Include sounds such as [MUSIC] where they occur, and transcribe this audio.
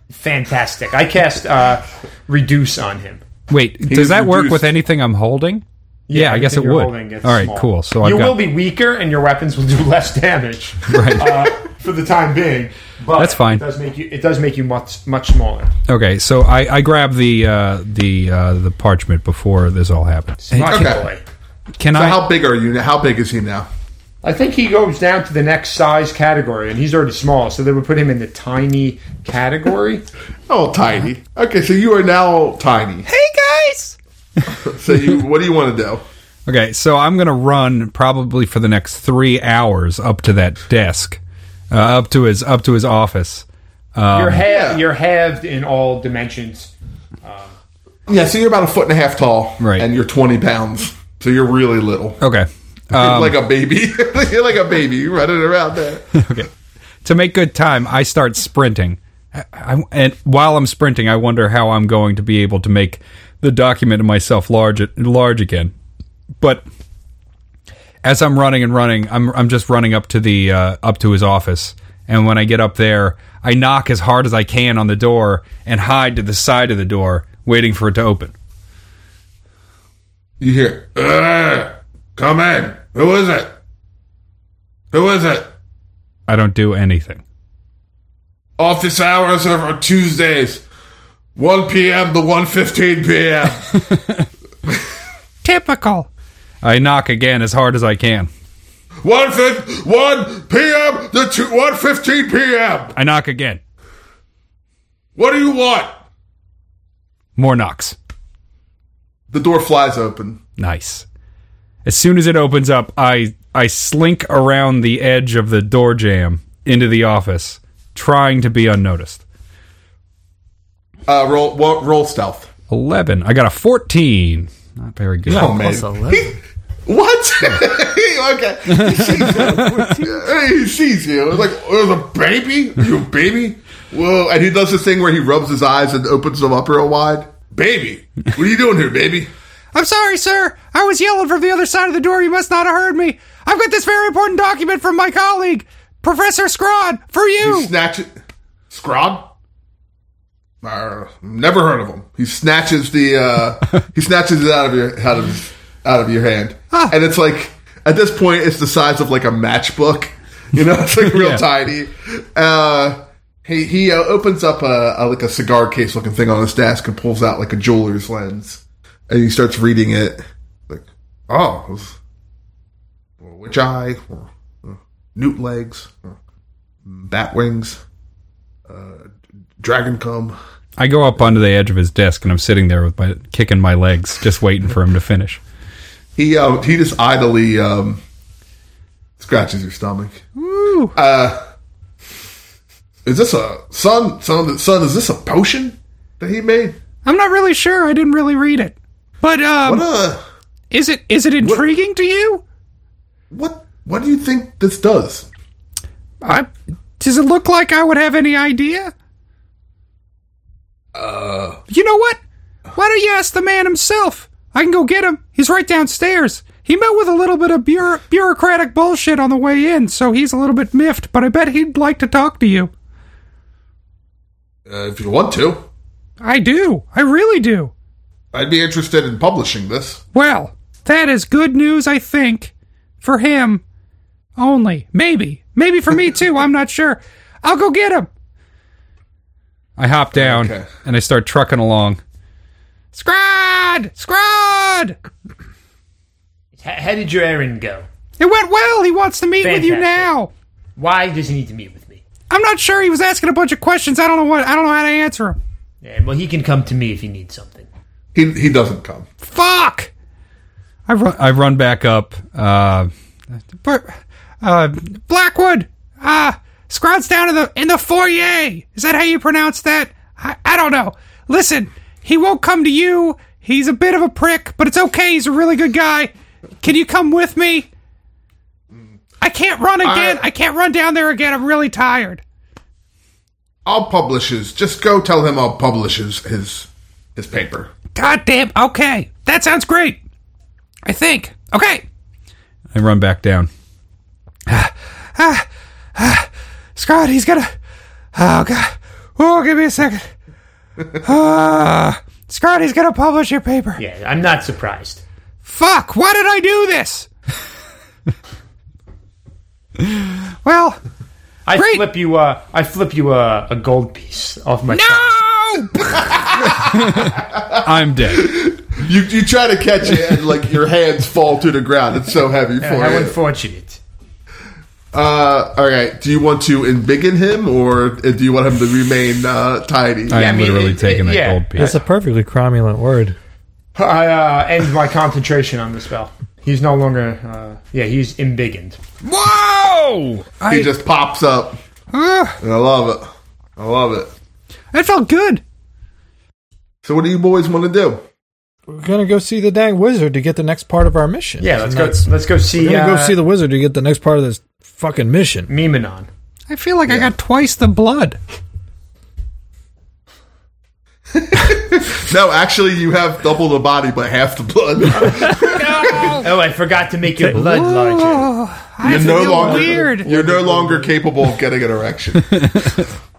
Fantastic. I cast uh, reduce on him. Wait, does is that work reduced. with anything I'm holding? Yeah, I guess everything it you're would. holding gets All right, small. cool. So I've you got- will be weaker, and your weapons will do [LAUGHS] less damage [LAUGHS] Right. uh, for the time being. But That's fine. It does make you. It does make you much much smaller. Okay, so I, I grab the uh, the uh, the parchment before this all happens. Smart Okay. boy. Can So I? how big are you? now? How big is he now? I think he goes down to the next size category, and he's already small, so they would put him in the tiny [LAUGHS] category. Oh, tiny. Okay, so you are now tiny. hey guys. [LAUGHS] So you, what do you want to do? Okay, so I'm gonna run probably for the next three hours up to that desk, uh, up to his up to his office. Um, you're halved. yeah. You're halved in all dimensions. Yeah, so you're about a foot and a half tall, Right. And you're 20 pounds, so you're really little. Okay, [LAUGHS] You're um, like a baby. [LAUGHS] you're like a baby You're running around there. [LAUGHS] okay. To make good time, I start sprinting, I, I- and while I'm sprinting, I wonder how I'm going to be able to make the document and myself large large again. But as I'm running and running, I'm I'm just running up to the uh, up to his office, and when I get up there, I knock as hard as I can on the door and hide to the side of the door, waiting for it to open. You hear, "Ugh, come in. Who is it? Who is it? I don't do anything. Office hours are on Tuesdays, 1 p.m. to 1.15 p.m. Typical. I knock again as hard as I can. 1, 1 p.m. to 2, 1.15 p.m. I knock again. What do you want? More knocks. The door flies open. Nice. As soon as it opens up, I I slink around the edge of the door jamb into the office, trying to be unnoticed. Uh, roll, roll, roll stealth. Eleven. I got a fourteen. Not very good. Oh, man. Plus 11. What? okay. [LAUGHS] He sees you. he sees you. It's like, oh, there's a baby? You a baby? Whoa. And he does this thing where he rubs his eyes and opens them up real wide. Baby, what are you doing here, baby? I'm sorry, sir. I was yelling from the other side of the door. You must not have heard me. I've got this very important document from my colleague, Professor Scrod, for He you. snatches. Scrob? Uh, never heard of him. He snatches the uh, he snatches it out of your out of out of your hand, and it's like at this point it's the size of like a matchbook. [LAUGHS] You know, it's like real Yeah. tiny. Uh, he he uh, opens up a, a like a cigar case looking thing on his desk and pulls out like a jeweler's lens, and he starts reading it. Like, oh, this- witch eye, uh, newt legs, uh, bat wings, uh, dragon cum. I go up onto the edge of his desk and I'm sitting there with my kicking my legs, just waiting for him to finish. He uh, he just idly um, scratches your stomach. Uh, is this a son? Son, son, is this a potion that he made? I'm not really sure. I didn't really read it. But What um, uh, is it is it intriguing to you? what what do you think this does? I, does it look like I would have any idea? Uh. You know what? Why don't you ask the man himself? I can go get him. He's right downstairs. He met with a little bit of bureau- bureaucratic bullshit on the way in, so he's a little bit miffed, but I bet he'd like to talk to you. Uh, if you want to, I do. I really do. I'd be interested in publishing this. Well, that is good news, I think, for him only. Maybe. Maybe for me too. I'm not sure. I'll go get him. I hop down Okay. and I start trucking along. Scrod! Scrod! H- how did your errand go? It went well. He wants to meet with you Fantastic. now. Why does he need to meet with me? I'm not sure. He was asking a bunch of questions. I don't know what. I don't know how to answer him. Yeah, well, he can come to me if he needs something. He he doesn't come. Fuck. I run. I run back up. Uh, But, uh, Blackwood. Uh, Scrod's down in the in the foyer. Is that how you pronounce that? I, I don't know. Listen, he won't come to you. He's a bit of a prick, but it's okay. He's a really good guy. Can you come with me? I can't run again. I can't run down there again. I'm really tired. I'll publish his. Just go tell him I'll publish his his his paper. God damn. Okay. That sounds great. I think. Okay. I run back down. Scott, he's gonna. Oh god. Oh, give me a second. Ah, Scott, he's gonna publish your paper. Yeah, I'm not surprised. Fuck! Why did I do this? well, I Great. flip you. Uh, I flip you a, a gold piece off my. no. I'm dead. You you try to catch it and like your hands fall to the ground. It's so heavy for How you. unfortunate. Uh, all right. Do you want to embiggen him, or uh, do you want him to remain uh, tidy? I am mean, literally it- taking it- that yeah. gold piece. That's a perfectly cromulent word. I uh, end my concentration on the spell. He's no longer. Uh, yeah, he's embiggened. Whoa! he just pops up. Ugh, And I love it. I love it. it felt good. So, what do you boys want to do? We're gonna go see the dang wizard to get the next part of our mission. Yeah, let's And go. that's- Let's go see. We're gonna uh, go see the wizard to get the next part of this fucking mission. Miminon. I feel like I got twice the blood. No, actually, you have double the body but half the [LAUGHS] blood. Oh, I forgot to make your blood larger. I You're feel no longer [LAUGHS] weird. You're no longer capable of getting an erection.